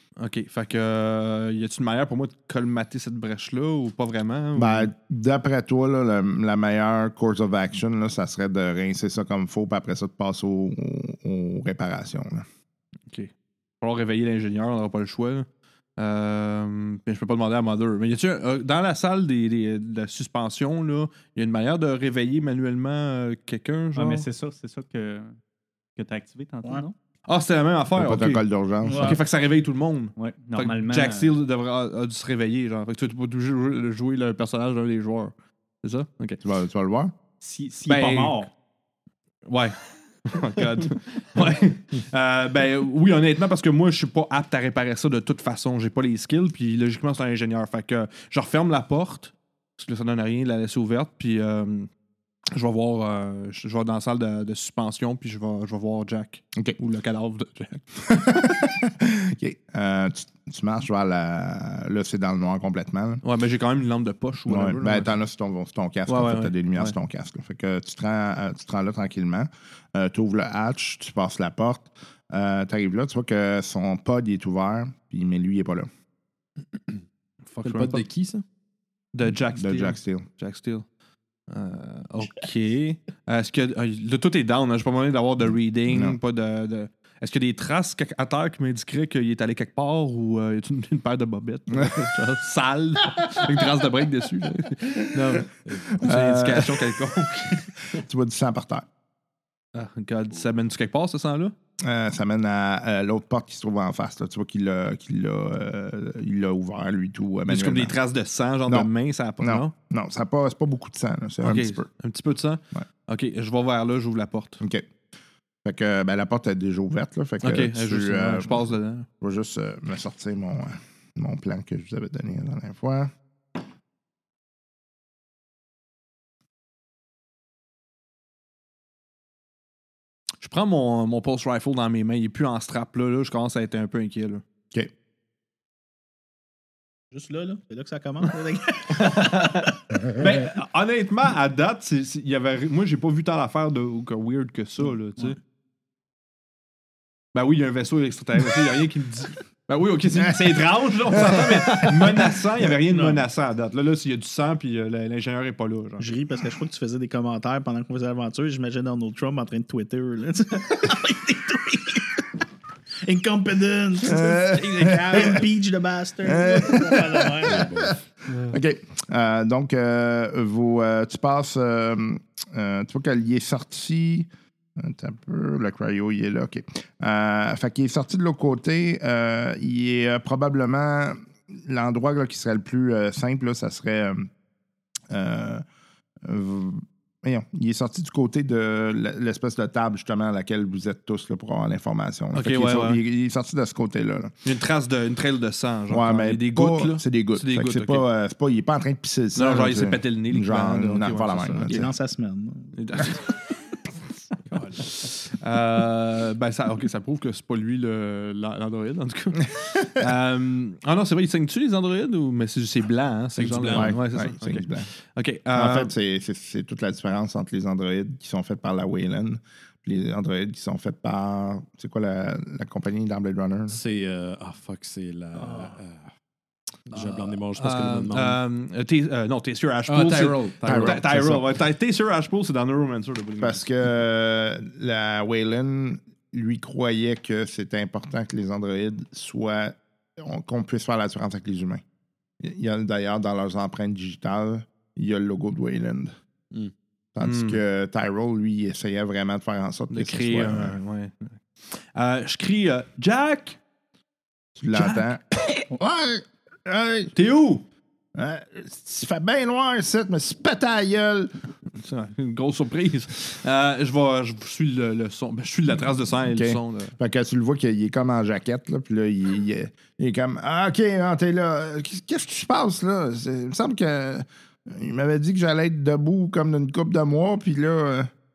OK. Fait que euh, y a-t-il une manière pour moi de colmater cette brèche-là ou pas vraiment? ou- Ben, D'après toi, là, le- la meilleure course of action, là, ça serait de rincer ça comme faut, puis après ça, de passer au- au- aux réparations. là. Il va falloir réveiller l'ingénieur, on n'aura pas le choix. là. Euh, mais je peux pas demander à Mother. Mais y a-tu un- euh, dans la salle des, des- de la suspension, là, y a une manière de réveiller manuellement euh, quelqu'un? Ouais, Genre? Ah, mais c'est ça, c'est ça que, que t'as activé tantôt, Ouais. non? ah, c'était la même Au affaire. ok. protocole d'urgence. Ouais. Ok, fait que ça réveille tout le monde. Ouais, Fait que normalement. euh, Jack Seal devrait, a, a dû se réveiller. Genre. Fait que tu n'es pas obligé de jouer- de jouer le personnage d'un des joueurs. C'est ça? Ok. Tu vas, tu vas le voir? Si, si Ben, il est pas mort. Ouais. Oh God. Ouais. Euh, ben oui, honnêtement, parce que moi, je suis pas apte à réparer ça de toute façon. J'ai pas les skills, puis logiquement, c'est un ingénieur. Fait que je referme la porte, parce que là, ça donne à rien de la laisser ouverte, puis euh, je vais voir, euh, je je vais dans la salle de, de suspension, puis je vais, je vais voir Jack. Ok. Ou le cadavre de Jack. OK. Euh, tu, tu marches vers la. Là, c'est dans le noir complètement. là. Ouais, mais j'ai quand même une lampe de poche ou Ouais, whatever, là. ben, t'en as sur ton, sur ton casque. Ouais, en ouais, fait, t'as ouais. des lumières Ouais. sur ton casque. là. Fait que tu te rends, euh, tu te rends là tranquillement. tu ouvres le hatch, tu passes la porte. tu arrives là, tu vois que son pod il est ouvert, puis, mais lui, il n'est pas là. Fuck, C'est je le sais pote de même qui, ça? pas. de Jack De Steele. Jack Steele. Jack Steele. Euh, OK. Est-ce que. euh, là, tout est down. hein. J'ai pas moyen d'avoir de reading, Non. pas de. de- Est-ce qu'il y a des traces quelque- à terre qui m'indiqueraient qu'il est allé quelque part ou euh, y a une, une paire de bobettes genre, sale, une trace de break dessus? là. Non. C'est une Euh. indication quelconque. Tu vois du sang par terre. Ah, God, ça mène-tu quelque part, ce sang-là? Euh, ça mène à, à l'autre porte qui se trouve en face. là. Tu vois qu'il l'a qu'il l'a, euh, il l'a ouvert, lui, tout. euh, C'est comme manuellement. des traces de sang, genre Non. de main, ça a pas. Non. Non, ça n'a pas, c'est pas beaucoup de sang. là. C'est un Ok, petit peu. Un petit peu de sang? Ouais. OK, je vais vers là, j'ouvre la porte. OK. Fait que ben, la porte est déjà ouverte. Là, fait que OK, tu, je, euh, je passe dedans. Je vais juste euh, me sortir mon, euh, mon plan que je vous avais donné la dernière fois. Je prends mon, mon pulse rifle dans mes mains. Il est plus en strap là. là. Je commence à être un peu inquiet. Là. Juste là, là. C'est là que ça commence. là, les gars. Ben, honnêtement, à date, c'est- c'est- il y avait, moi, j'ai pas vu tant d'affaires de que weird que ça. Là, tu sais. Ben oui, il y a un vaisseau extraterrestre. Il y a rien qui me dit. Ben oui, ok, c'est c'est étrange, là, on s'entend, mais menaçant, il y avait rien de Non. menaçant à date. Là, là s'il y a du sang, puis euh, la- l'ingénieur est pas là. genre. Je ris parce que je crois que tu faisais des commentaires pendant qu'on faisait l'aventure. J'imagine Donald Trump en train de Twitter. Là, tu sais. Incompetent. Euh. Impeach the bastard. OK. Euh, donc, euh, vous, euh, tu passes. euh, euh, tu vois qu'elle y est sortie. Attends un peu, le cryo, il est là, OK. Euh, fait qu'il est sorti de l'autre côté. euh, il est euh, probablement. L'endroit là, qui serait le plus euh, simple, là, ça serait. euh, euh, v- voyons, il est sorti du côté de l- l'espèce de table, justement, à laquelle vous êtes tous là, pour avoir l'information. là. OK, Fait qu'il est ouais, sorti- ouais. il, est- il est sorti de ce côté-là. là. Il y a une trace de, une trail de sang. Genre, Ouais, quand il y mais a des pas- gouttes. Là. C'est des gouttes. C'est des Fait que gouttes, C'est ok. pas, euh, c'est pas, il est pas en train de pisser le sang. Non, genre, là, il tu s'est sais. pété le nez. Genre, l'équivalent, là. non, Ok, voilà ouais, même, c'est là. Il est dans sa semaine. ça. Euh, ben ça, ok, ça prouve que c'est pas lui le- la- l'android, en tout cas. Euh, ah non, c'est vrai, ils saignent-tu les androïdes ou. Mais c'est c'est blanc, hein? C'est C'est le genre du de- blanc. Ouais, Ouais, c'est ouais, ça. c'est ok. blanc. Ok, En euh, fait, c'est- c'est- c'est toute la différence entre les androïdes qui sont faits par la Wayland et les androïdes qui sont faits par. C'est quoi la, la compagnie dans Blade Runner? là? C'est. euh, Ah, fuck, c'est la. euh, J'ai un blanc des morts, je pense que euh, le nom. euh, T- euh, non, t'es sûr Ashpool. Ah, c'est- Tyrell. Tyrell. Tyrell, Tyrell, c'est ça. ouais. Ty- T'es sûr Ashpool, c'est dans Neuromancer de William. Parce que euh, la Wayland, lui, croyait que c'était important que les androïdes soient. on- qu'on puisse faire la différence avec les humains. Il y a d'ailleurs dans leurs empreintes digitales, il y a le logo de Wayland. Hmm. Tandis Hmm. que Tyrell, lui, il essayait vraiment de faire en sorte de que ce créer soit, un- ouais. Euh, je crie euh, Jack, Tu l'entends. ouais! Ouais! t'es où? Hein? Il fait bien noir ici, mais c'est pas ta gueule! C'est Une grosse surprise. Euh, je vais, je suis le, le son. Ben, je suis la trace de sang et le Ok. son. là. Fait que tu le vois qu'il est comme en jaquette, là, puis là, il, il est- il est comme Ah, ok, non, t'es là. Qu'est-ce qui se passe, là? C'est- Il me semble que. Il m'avait dit que j'allais être debout comme d'une coupe de mois, puis là. euh,